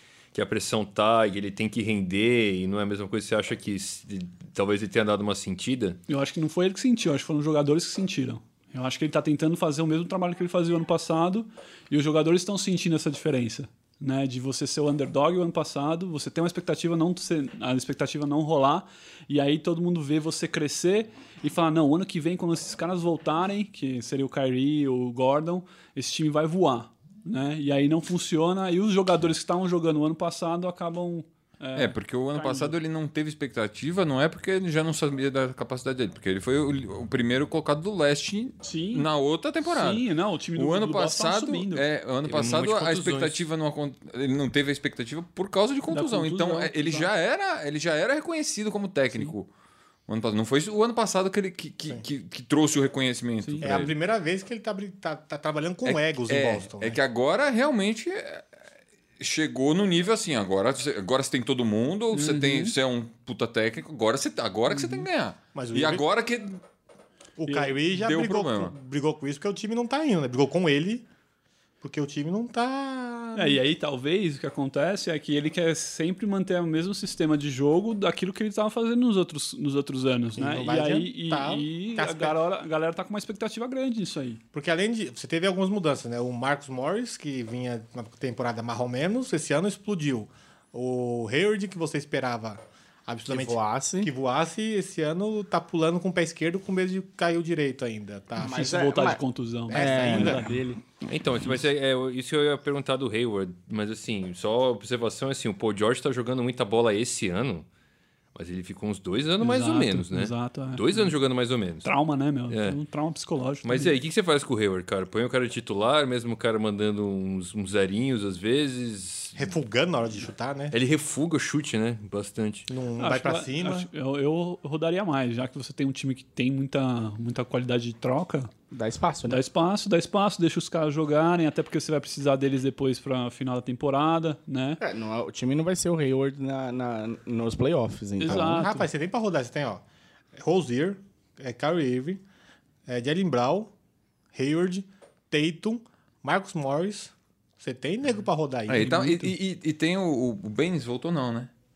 que a pressão tá e ele tem que render e não é a mesma coisa, você acha que se- talvez ele tenha dado uma sentida? Eu acho que não foi ele que sentiu, eu acho que foram os jogadores que sentiram. Eu acho que ele tá tentando fazer o mesmo trabalho que ele fazia o ano passado e os jogadores estão sentindo essa diferença, né? De você ser o underdog o ano passado, você tem uma expectativa não ser, a expectativa não rolar e aí todo mundo vê você crescer e falar não, ano que vem quando esses caras voltarem, que seria o Kyrie ou o Gordon, esse time vai voar, né? E aí não funciona e os jogadores que estavam jogando o ano passado acabam É, porque Tá o ano passado ele não teve expectativa, não é porque ele já não sabia da capacidade dele, porque ele foi o, o primeiro colocado do leste Sim. na outra temporada. Sim, não, o time do, O ano do Boston tá tava passado, subindo. é, o ano Teve um passado monte de a contusões. expectativa não acon- ele não teve a expectativa por causa de contusão. então contusão, é, ele exato. já era, ele já era reconhecido como técnico. O ano passado não foi o ano passado que ele que, que, que, que trouxe o reconhecimento. pra É a ele. primeira vez que ele tá, brin- tá- tá trabalhando com egos é, em Boston. É né? que agora realmente é, chegou no nível assim, agora você, agora você tem todo mundo, você tem, você é um puta técnico, agora você tá, agora que você tem que ganhar. Mas o e Irving- agora que O Kyrie já deu brigou com, problema. brigou com isso porque o time não tá indo, né? Brigou com ele porque o time não tá. É, e aí talvez o que acontece é que ele quer sempre manter o mesmo sistema de jogo daquilo que ele estava fazendo nos outros, nos outros anos, E né? não E vai aí e- adiantar, e tá a, certo. galera, a galera tá com uma expectativa grande nisso aí. Porque além de. Você teve algumas mudanças, né? O Marcos Morris, que vinha na temporada mais ou menos, esse ano explodiu. O Hayward, que você esperava absolutamente Que voasse. que voasse, esse ano tá pulando com o pé esquerdo com medo de cair o direito ainda. Tá Mas Difícil é- Tipo, voltar mas- de contusão. É, Lembra ainda. dele. Então, mas é, é, isso eu ia perguntar do Hayward, mas assim, só observação assim, o Paul George tá jogando muita bola esse ano, mas ele ficou uns dois anos mais ou Exato, menos, né? exato, é. Dois anos jogando mais ou menos. Trauma, né, meu? É. Um trauma psicológico. Mas e também. aí, o que, que você faz com o Hayward, cara? Põe o cara de titular, mesmo o cara mandando uns, uns zerinhos às vezes. refugando na hora de chutar, né? Ele refuga o chute, né? Bastante. Não Acho vai pra que- cima. acho- eu, eu rodaria mais, já que você tem um time que tem muita, muita qualidade de troca. Dá espaço, né? Dá espaço, dá espaço, deixa os caras jogarem, até porque você vai precisar deles depois pra final da temporada, né? É, não, o time não vai ser o Hayward na, na- nos playoffs, então. Exato. Tá Rapaz, você tem pra rodar. Você tem, ó. Rosier, é, Kyrie Irving, é, Jalen Brown, Hayward, Tatum, Marcos Morris. Você tem nego pra rodar aí. aí tá, e, e- e- e tem o, o Baines voltou não, né?